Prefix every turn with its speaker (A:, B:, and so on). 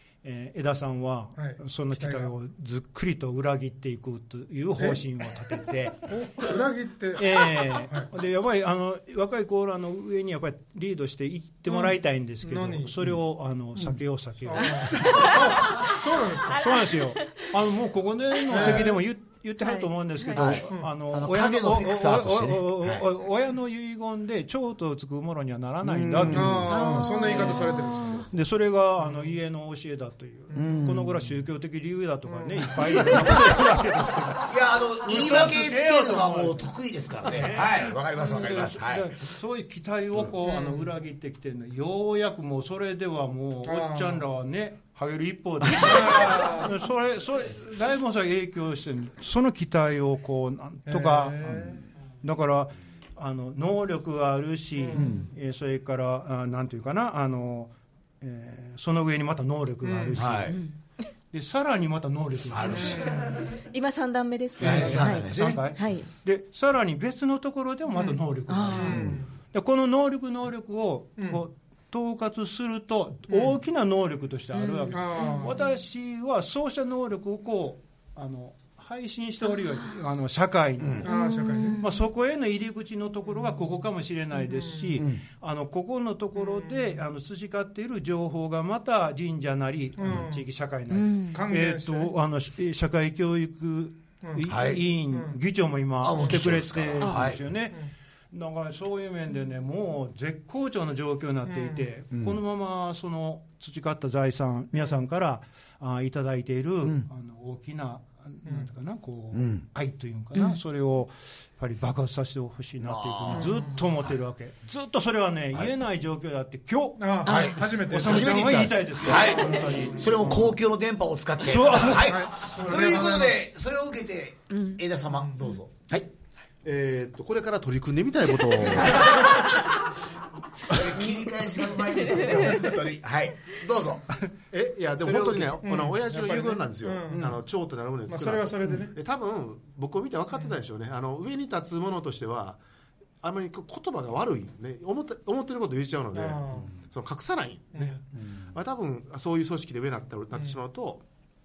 A: 江田さんは、
B: はい
A: その期待をずっくりと裏切っていくという方針を立てて。
B: 裏切って。
A: え えでやっぱりあの若いコーラの上にやっぱりリードしていってもらいたいんですけど、
B: うん何
A: それをあの避けよう避けよう、
B: そうなんですか。
A: そうなんですよ。 あのもうここでの席でも言っ言ってはると思うんですけど、
C: はい
A: あ
C: あ
A: の
C: の
A: 親
C: 影のフィクサーとしてね
A: おおおおお親の遺言で蝶とつくものにはならないんだという。
B: ああ、そんな言い方されてるんです
A: でそれがあの家の教えだという、このぐらい宗教的理由だとかね、いっぱい
C: いや、あの、言い訳つけるのはもう得意ですからね。はい。わかります、わかります。はい。
A: でそういう期待をこうあの裏切ってきてるのようやくもうそれではもうおっちゃんらはね、はげる一方で、 それ、それ、大門さん影響してる、その期待をこう、なんとか、だから、あの能力があるし、えーそれから、あなんていうかな、あのえーその上にまた能力があるし、
C: はい
A: でさらにまた能力があるし、
D: 今三段目です。
C: はい三
D: は
C: 段目
D: い
C: です
A: 三回
D: はい
A: で、さらに別のところでもまた能力があるし、
D: あ
A: でこの能力、能力をこう統括すると、大きな能力としてあるわけです。
B: あ
A: 私はそうした能力をこうあの配信しておるよあの社会に、
B: ーあー社会ね
A: まあ、そこへの入り口のところがここかもしれないですし、あのここのところであの培っている情報がまた神社なり、あの地域社会なり、
D: うん
B: 還
A: え
B: 元
A: っ
B: してね
A: とあのし社会教育委
C: はい
A: 委員、議長も今
C: あもう
A: 来てくれて
C: 議長
A: る
C: です
A: ん
C: か
A: ですよね。だからそういう面でね、もう絶好調の状況になっていて、このままその培った財産、皆さんからあいただいている、あの大きな、なんていうかな、こう、愛というのかな、それをやっぱり爆発させてほしいなっていうふうにずっと思ってるわけ、ずっとそれはね、言えない状況だって、今日
B: あー
C: はい
B: 初めて
A: おさむちゃんは言いたいですよ、
C: はい
A: 本当に。
C: それも公共の電波を使って
A: そう
C: はいということでそれを受けて江田様どうぞ
E: はい。えーっと、これから取り組んでみたいことを。
C: 切り返しがうまいですね本当にはいどうぞ
E: え、いや、でも本当にね、この親父の言うことなんですよ。
B: やっぱりねうん
E: あの、蝶と並ぶのに
B: まあ
E: 作
B: そ
E: ら
B: れ
E: ない
B: はそれでね
E: で多分僕を見て分かってたでしょうね、あの上に立つものとしてはあまりこう言葉が悪いね思って思ってること言っちゃうので
B: あ
E: その隠さない、
B: ね
E: まあ、多分そういう組織で上になったなってしまうと、